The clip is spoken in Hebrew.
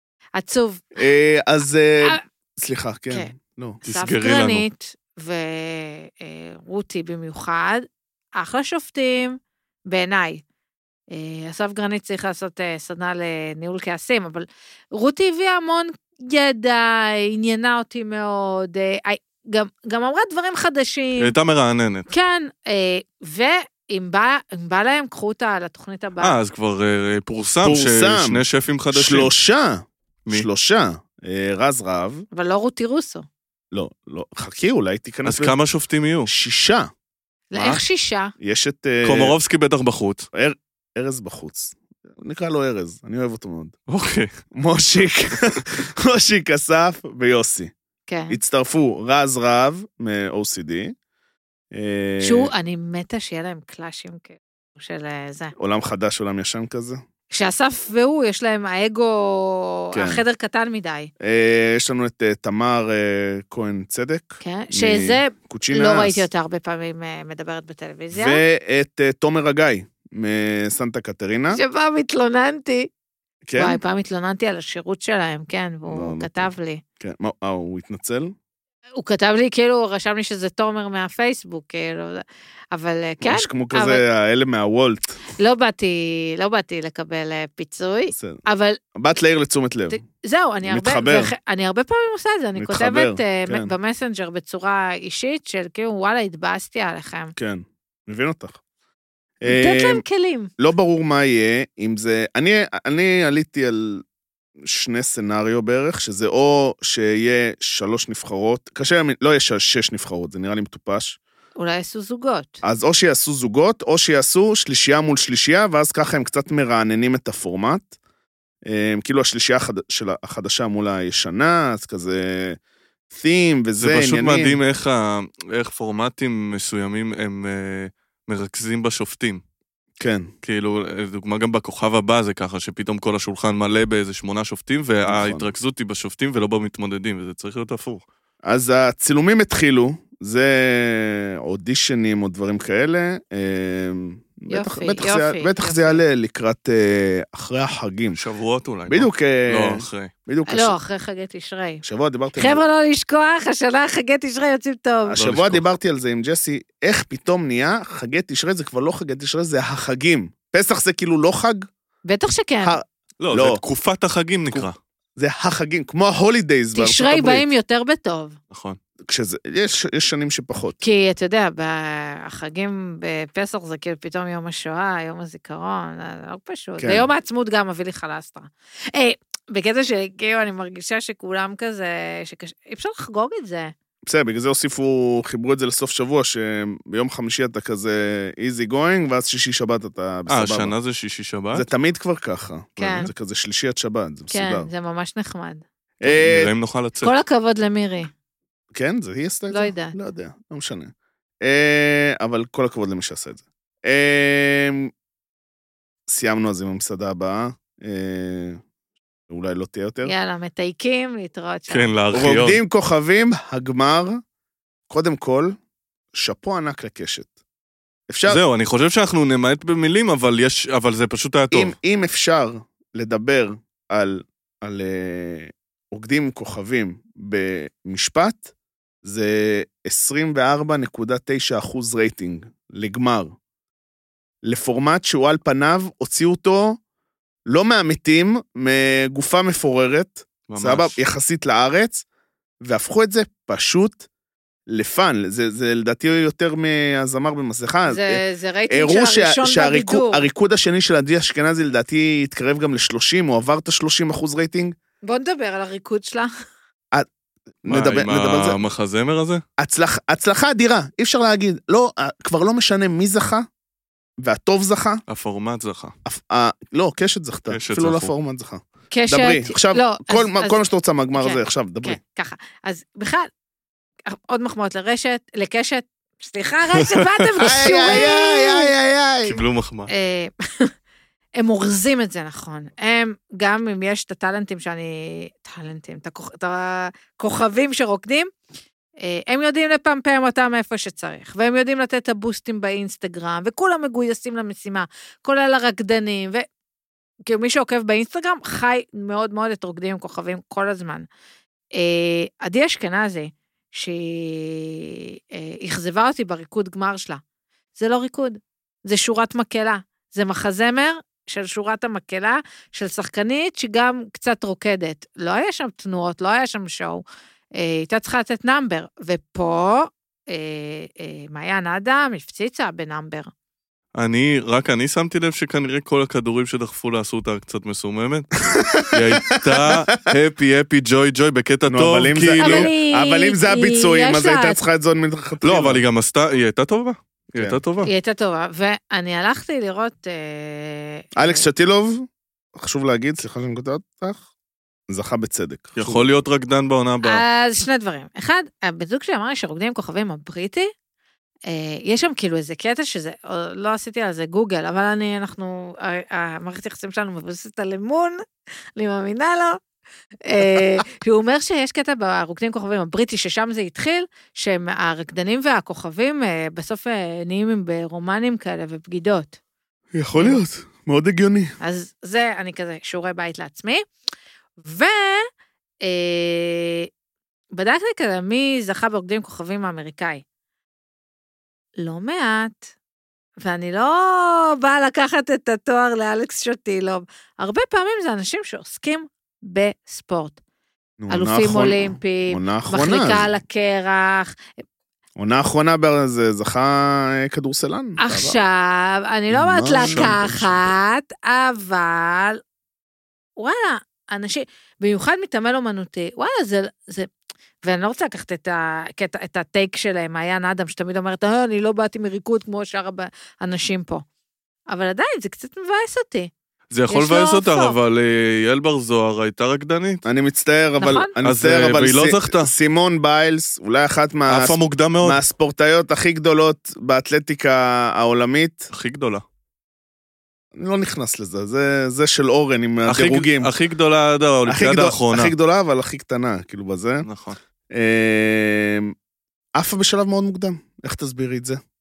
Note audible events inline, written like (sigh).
עצוב. אה, אז... אה, אה, סליחה, כן. כן. נו. אסף תסגרי לנו. גרנית ורותי במיוחד, אחלה שופטים, בעיניי. אה, אסף גרנית צריך לעשות אה, סדנה לניהול כעסים, אבל רותי הביאה המון ידע, עניינה אותי מאוד, אה, אה, גם, גם אמרה דברים חדשים. היא הייתה מרעננת. כן, אה, ואם בא, אם בא להם, קחו אותה לתוכנית הבאה. אה, אז כבר אה, פורסם פורסם. ששני שפים חדשים. שלושה. מי? שלושה. אה, רז רהב. אבל לא רותי רוסו. לא. לא, לא. חכי, אולי תיכנס... אז ב- כמה שופטים יהיו? שישה. לא, מה? איך שישה? יש את... אה, קומורובסקי בטח בחוץ. ארז בחוץ. נקרא לו ארז, אני אוהב אותו מאוד. אוקיי. מושיק, (laughs) מושיק אסף ויוסי. כן. הצטרפו רז רהב מ-OCD. אה, שהוא, אני מתה שיהיה להם קלאשים כאילו של אה, זה. עולם חדש, עולם ישן כזה. שאסף והוא, יש להם האגו, כן. החדר קטן מדי. אה, יש לנו את אה, תמר אה, כהן צדק. כן? שזה, קוצ'ינה לא אס. ראיתי אותה הרבה פעמים אה, מדברת בטלוויזיה. ואת אה, תומר הגיא מסנטה קטרינה. שפעם התלוננתי. כן? וואי, פעם התלוננתי על השירות שלהם, כן, לא, והוא לא כתב לי. כן. מה, אה, הוא התנצל? הוא כתב לי, כאילו, רשם לי שזה תומר מהפייסבוק, כאילו, אבל אה, כן, ממש כמו אבל- כזה, האלה מהוולט. לא באתי, לא באתי לקבל אה, פיצוי, בסדר. אבל באת להעיר לתשומת לב. ת- זהו, אני הרבה, מתחבר. ואח- אני הרבה פעמים עושה את זה, אני מתחבר, כותבת אה, כן. מ- במסנג'ר בצורה אישית של כאילו, וואלה, התבאסתי עליכם. כן, מבין אותך. לתת אה, להם כלים. לא ברור מה יהיה, אם זה... אני, אני עליתי על שני סנאריו בערך, שזה או שיהיה שלוש נבחרות, קשה, להאמין, לא יהיה ש- שש נבחרות, זה נראה לי מטופש. אולי יעשו זוגות. אז או שיעשו זוגות, או שיעשו שלישייה מול שלישייה, ואז ככה הם קצת מרעננים את הפורמט. הם כאילו השלישייה החד... של החדשה מול הישנה, אז כזה... תים וזה, זה עניינים. פשוט מדהים איך ה- איך פורמטים מסוימים הם אה, מרכזים בשופטים. כן. כאילו, דוגמה גם בכוכב הבא זה ככה, שפתאום כל השולחן מלא באיזה שמונה שופטים, וההתרכזות היא בשופטים ולא במתמודדים, וזה צריך להיות הפוך. אז הצילומים התחילו, זה אודישנים או דברים כאלה. אה, בטח, יופי, בטח יופי, זה, בטח יופי. זה יעלה לקראת אה, אחרי החגים. שבועות אולי. לא? בדיוק, אה, לא, אחרי. בדיוק. הש- לא, אחרי חגי תשרי. השבוע דיברתי, על חבר'ה, לא לשכוח, השנה חגי תשרי יוצאים טוב. זה, לא השבוע לשכוח. דיברתי על זה עם ג'סי, איך פתאום נהיה חגי תשרי, זה כבר לא חגי תשרי, זה החגים. פסח זה כאילו לא חג, בטח שכן. ה- לא, לא. זה תקופת החגים נקרא. זה החגים, כמו ההולידייז בארצות הברית. תשרי באים יותר בטוב. נכון. כשזה, יש, יש שנים שפחות. כי אתה יודע, ב- החגים בפסח זה כאילו פתאום יום השואה, יום הזיכרון, זה לא פשוט. כן. ויום העצמות גם מביא לי חלסטרה. היי, בקטע שכאילו אני מרגישה שכולם כזה, שקש... אי אפשר לחגוג את זה. בסדר, בגלל זה הוסיפו, חיברו את זה לסוף שבוע, שביום חמישי אתה כזה easy going, ואז שישי שבת אתה בסבבה. אה, השנה זה שישי שבת? זה תמיד כבר ככה. כן. זה כזה שלישי עד שבת, זה מסודר. כן, זה ממש נחמד. אה, נראה אם נוכל לצאת. כל הכבוד למירי. כן, זה היא עשתה את זה? לא יודעת. לא יודע, לא משנה. אה, אבל כל הכבוד למי שעשה את זה. אה, סיימנו אז עם המסעדה הבאה. אה, אולי לא תהיה יותר. יאללה, מתייקים, להתראות שם. כן, לארכיון. רוקדים כוכבים, הגמר. קודם כל, שאפו ענק לקשת. אפשר, זהו, אני חושב שאנחנו נמעט במילים, אבל יש- אבל זה פשוט היה טוב. אם, אם אפשר לדבר על, על אה, רוקדים עם כוכבים במשפט, זה 24.9 אחוז רייטינג לגמר. לפורמט שהוא על פניו, הוציאו אותו לא מהמתים, מגופה מפוררת, ממש. סבבה, יחסית לארץ, והפכו את זה פשוט לפאן. זה, זה לדעתי יותר מהזמר במסכה. אה, זה, זה רייטינג הראו שה- שהראשון שהריקוד בבידור. הריקוד השני של עדי אשכנזי לדעתי התקרב גם ל-30, הוא עבר את ה-30 אחוז רייטינג. בוא נדבר על הריקוד שלה. מה, נדבר עם נדבר על זה. המחזמר הזה? הצלח- הצלחה אדירה, אי אפשר להגיד. לא, אה, כבר לא משנה מי זכה, והטוב זכה. הפורמט זכה. אף- אה, לא, קשת זכתה, קשת אפילו לא זכו. פורמט זכה. קשת... דברי, עכשיו, לא, כל אז- מה- אז- כל מה שאת רוצה מהגמר כן, הזה, עכשיו, דברי. כן, ככה. אז בכלל, עוד מחמאות לרשת, לקשת, סליחה רשת, באתם איי, איי, איי, בשיעורים. איי, איי, איי. קיבלו מחמאה. אה, (laughs) הם אורזים את זה נכון. הם, גם אם יש את הטאלנטים שאני... טאלנטים, את הכוכ- את הכוכבים שרוקדים, אה, הם יודעים לפמפם אותם איפה שצריך, והם יודעים לתת את הבוסטים באינסטגרם, וכולם מגויסים למשימה, כולל הרקדנים, ו... כאילו מי שעוקב באינסטגרם חי מאוד מאוד את רוקדים עם כוכבים כל הזמן. אה, עדי אשכנזי, שהיא אה, אכזבה אותי בריקוד גמר שלה, זה לא ריקוד, זה שורת מקהלה, זה מחזמר של שורת המקהלה של שחקנית שגם קצת רוקדת. לא היה שם תנועות, לא היה שם שואו. אה, היא הייתה צריכה לתת נאמבר, ופה אה, אה, מעיין אדם הפציצה בנאמבר. אני, רק אני שמתי לב שכנראה כל הכדורים שדחפו לה עשו אותה (laughs) קצת מסוממת. היא הייתה הפי הפי ג'וי ג'וי בקטע נו, טוב, אבל אם זה- כאילו. אבל אבל אם זה היא- הביצועים, יש אז לה הייתה את צריכה את זה עוד מלכתחילה. לא, אבל היא גם עשתה, היא הייתה טובה. כן. היא הייתה טובה. היא הייתה טובה, ואני הלכתי לראות... אה, אלכס אה, שטילוב, חשוב להגיד, סליחה שאני קוטע אותך, זכה בצדק. יכול להיות רקדן בעונה הבאה. אז שני דברים. אחד, הבן זוג שלי אמר לי שרוקדים עם כוכבים הבריטי, אה, יש שם כאילו איזה קטע שזה, אה, לא עשיתי על זה גוגל, אבל אני, אנחנו, אה, המערכת היחסים שלנו מבוססת על אמון, אני מאמינה לו. אה, (laughs) שהוא אומר שיש קטע ברוקדים עם כוכבים הבריטי, ששם זה התחיל, שהרקדנים והכוכבים אה, בסוף אה, נהיים עם ברומנים כאלה ובגידות. יכול להיות, מאוד הגיוני. אז זה, אני כזה שיעורי בית לעצמי. ו... אה, בדקתי כזה מי זכה ברוקדים עם כוכבים האמריקאי. לא מעט, ואני לא באה לקחת את התואר לאלכס שטילוב. הרבה פעמים זה אנשים שעוסקים בספורט. נו, עונה אלופים אחרונה- אולימפיים, עונה אחרונה. מחליקה אז- על הקרח. עונה אחרונה בר- זה זכה אה, כדורסלן. עכשיו, אני לא אומרת מה שם? לקחת, אבל וואלה, אנשים, במיוחד מתעמל אומנותי, וואלה, זה, זה, ואני לא רוצה לקחת את, ה, את, את הטייק שלהם, מעיין אדם, שתמיד אומרת, אה, אני לא באתי מריקוד כמו שאר האנשים פה. אבל עדיין, זה קצת מבאס אותי. זה יכול יש לו לבאס אותך, סוף. אבל אה, יעל בר זוהר הייתה רקדנית. אני מצטער, אבל... נכון. אני אז, מצטער, אה, אבל... והיא לא סי- זכתה. סימון ביילס, אולי אחת אה, מה- עפה מוקדם מאוד. מהספורטאיות הכי גדולות באתלטיקה העולמית. הכי גדולה. אני לא נכנס לזה, זה- זה של אורן עם הכי- הדירוגים. הכי גדולה עד האולימפיאדה אה, גדול- האחרונה. הכי גדולה, אבל הכי קטנה, כאילו, בזה. נכון. אמ, עפה בשלב מאוד מוקדם. איך תסבירי את זה?